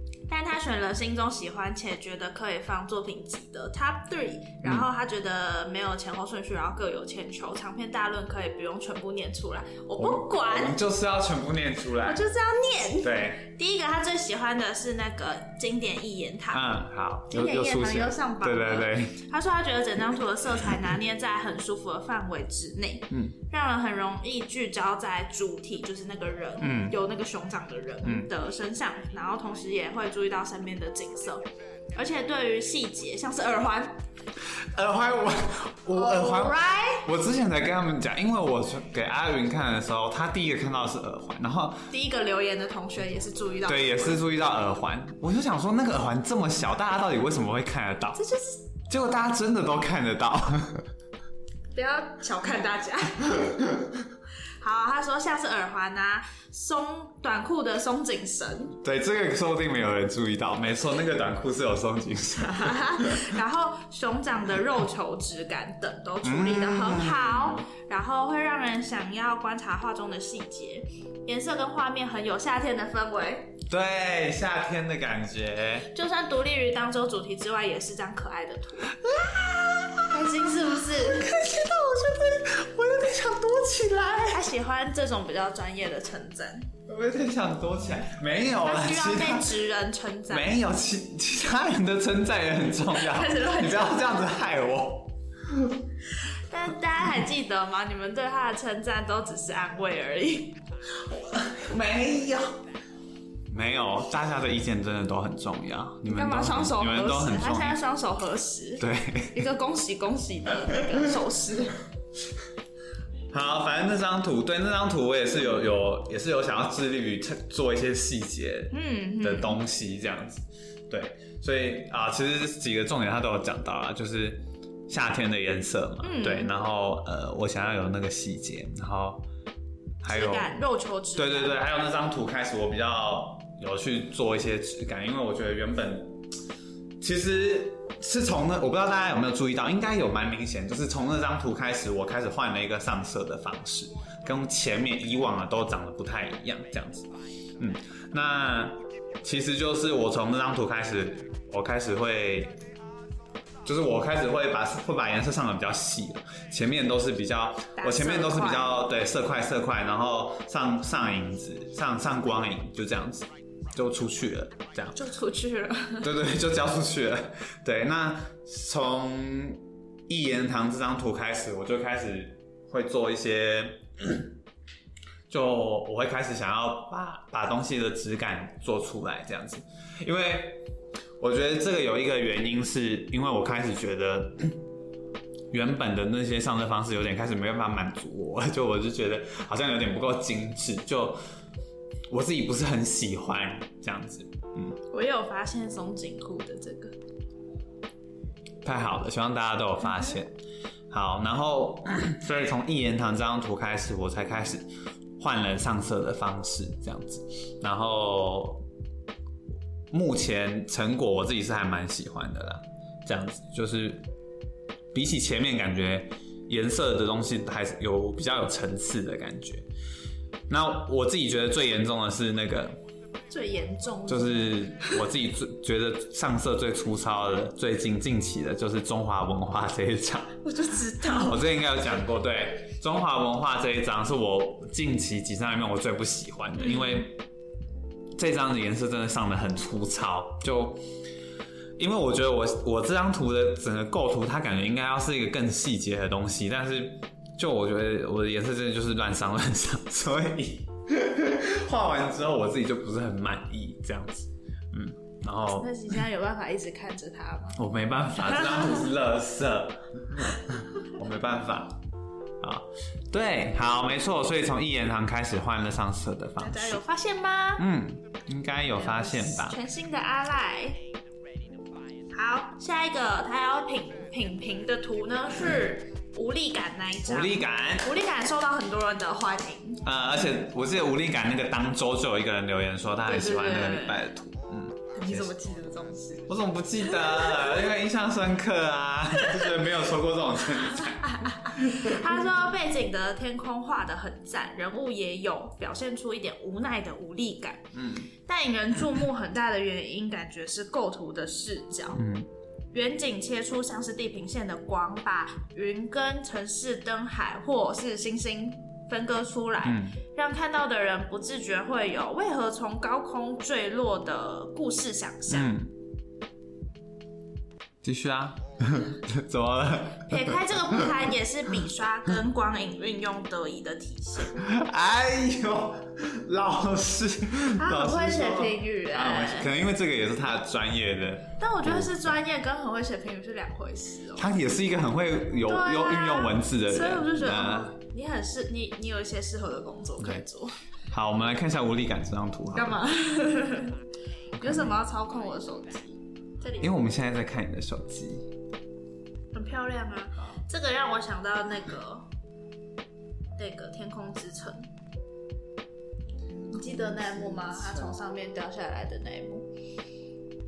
但他选了心中喜欢且觉得可以放作品集的 Top Three，然后他觉得没有前后顺序，然后各有千秋，长篇大论可以不用全部念出来，我不我管们，就是要全部念出我来。就是要念。 对，第一个他最喜欢的是那个经典一言堂，嗯，好，今又天又夜出盘现又上，榜对对了 对，他说他觉得整张图的色彩拿捏在很舒服的范围之内，嗯，让人很容易聚焦在主体，就是那个人，嗯有那个熊掌的人嗯的身上，然后同时也会注意到身边的景色。而且对于细节，像是耳环，耳环我我耳环 Alright 我之前才跟他们讲，因为我给阿云看的时候，他第一个看到的是耳环，然后第一个留言的同学也是注意到，对也是注意到耳环，我就想说那个耳环这么小，大家到底为什么会看得到？这就是结果大家真的都看得到， 不要小看大家。好，他说像是耳环啊，松短裤的松紧绳，对这个说不定没有人注意到，没错，那个短裤是有松紧绳，然后熊掌的肉球质感等都处理得嗯很好，然后会让人想要观察画中的细节，颜色跟画面很有夏天的氛围。对夏天的感觉，就算独立于当周主题之外，也是张可爱的 图。开心是不是？听到我觉得我有点想躲起来，他喜欢这种比较专业的称赞，我有点想躲起来，没有他啦，需其要被他职人称赞。没有其其他人的称赞也很重要，开始乱讲你不要这样子害我。但大家还记得吗？你们对他的称赞都只是安慰而已。没有，没有，大家的意见真的都很重要。你们干嘛都双手你合们都十很？他现重在要。双手合十。对，一个恭喜恭喜的那 个手势。好，反正那张图，对那张图我也是有有也是有想要致力于做一些细节嗯，的东西这样子，对，所以啊、其实几个重点他都有讲到啊，就是夏天的颜色嘛，嗯对，然后呃，我想要有那个细节，然后还有质感肉球质对感。对对，还有那张图开始我比较有去做一些质感，因为我觉得原本其实是从那，我不知道大家有没有注意到，应该有蛮明显，就是从那张图开始，我开始换了一个上色的方式，跟前面以往的都长得不太一样，这样子。嗯，那其实就是我从那张图开始，我开始会就是我开始会把会把颜色上的比较细了，前面都是比较打我前面都是比色较对色块色块，然后上上影子上上光影就这样子就出去了，这样就出去了。对对，就交出去了。对，那从一言堂这张图开始，我就开始会做一些，就我会开始想要把把东西的质感做出来这样子，因为我觉得这个有一个原因，是因为我开始觉得。原本的那些上色方式有点开始没办法满足我，就我就觉得好像有点不够精致，就我自己不是很喜欢这样子。 我也有发现松紧裤的这个，太好了，希望大家都有发现。好，然后 所以从一言堂这张图开始，我才开始换了上色的方式，这样子。然后目前成果我自己是还蛮喜欢的啦，这样子就是比起前面感觉颜色的东西还是有比较有层次的感觉。那我自己觉得最严重的是那个最严重的就是我自己最觉得上色最粗糙的，最近近期的就是中华文化这一张。 我就知道我之前应该有讲过，对中华文化这一张是我近期几张里面我最不喜欢的，因为这张的颜色真的上的很粗糙，就。因为我觉得我我这张图的整个构图，它感觉应该要是一个更细节的东西，但是就我觉得我的颜色真的就是乱上乱上，所以 画完之后我自己就不是很满意这样子，嗯，然后那你现在有办法一直看着它吗？我没办法，这张图是垃圾，嗯我没办法。啊，对，好，没错，所以从一言堂开始换了上色的方大家式有，发现吗？嗯，应该有发现吧？全新的阿赖。好，下一个他要品品评的图呢是无力感那一无张，力感，无力感受到很多人的欢迎，呃，而且我记得无力感那个当周就有一个人留言说他很喜欢那个礼拜的图，嗯，你怎么记得这种 事？我怎么不记得？因为印象深刻啊， 就觉得没有收过这种称赞。他说背景的天空画的很赞，人物也有表现出一点无奈的无力感，嗯但引人注目很大的原因感觉是构图的视角。嗯，远景切出像是地平线的光，把云跟城市灯海或是星星分割出来，嗯让看到的人不自觉会有为何从高空坠落的故事想象。嗯，继续啊， 怎么了？撇开这个不谈，也是笔刷跟光影运用得宜的体现。哎呦，老师，他老很师会写说评语他很哎、会写可能因为这个也是他的专业的，但我觉得是专业跟很会写评语是两回事哦、他也是一个很会有对啊用运用文字的人。嗯啊所以我就觉得、那哦你很适，你你有一些适合的工作可以做。 好，我们来看一下无力感这张图好了干？嘛？ 有什么要操控我的手机？这里因为我们现在在看你的手机，很漂亮啊！这个让我想到那个那个天空之城，你记得那一幕吗？他从上面掉下来的那一幕，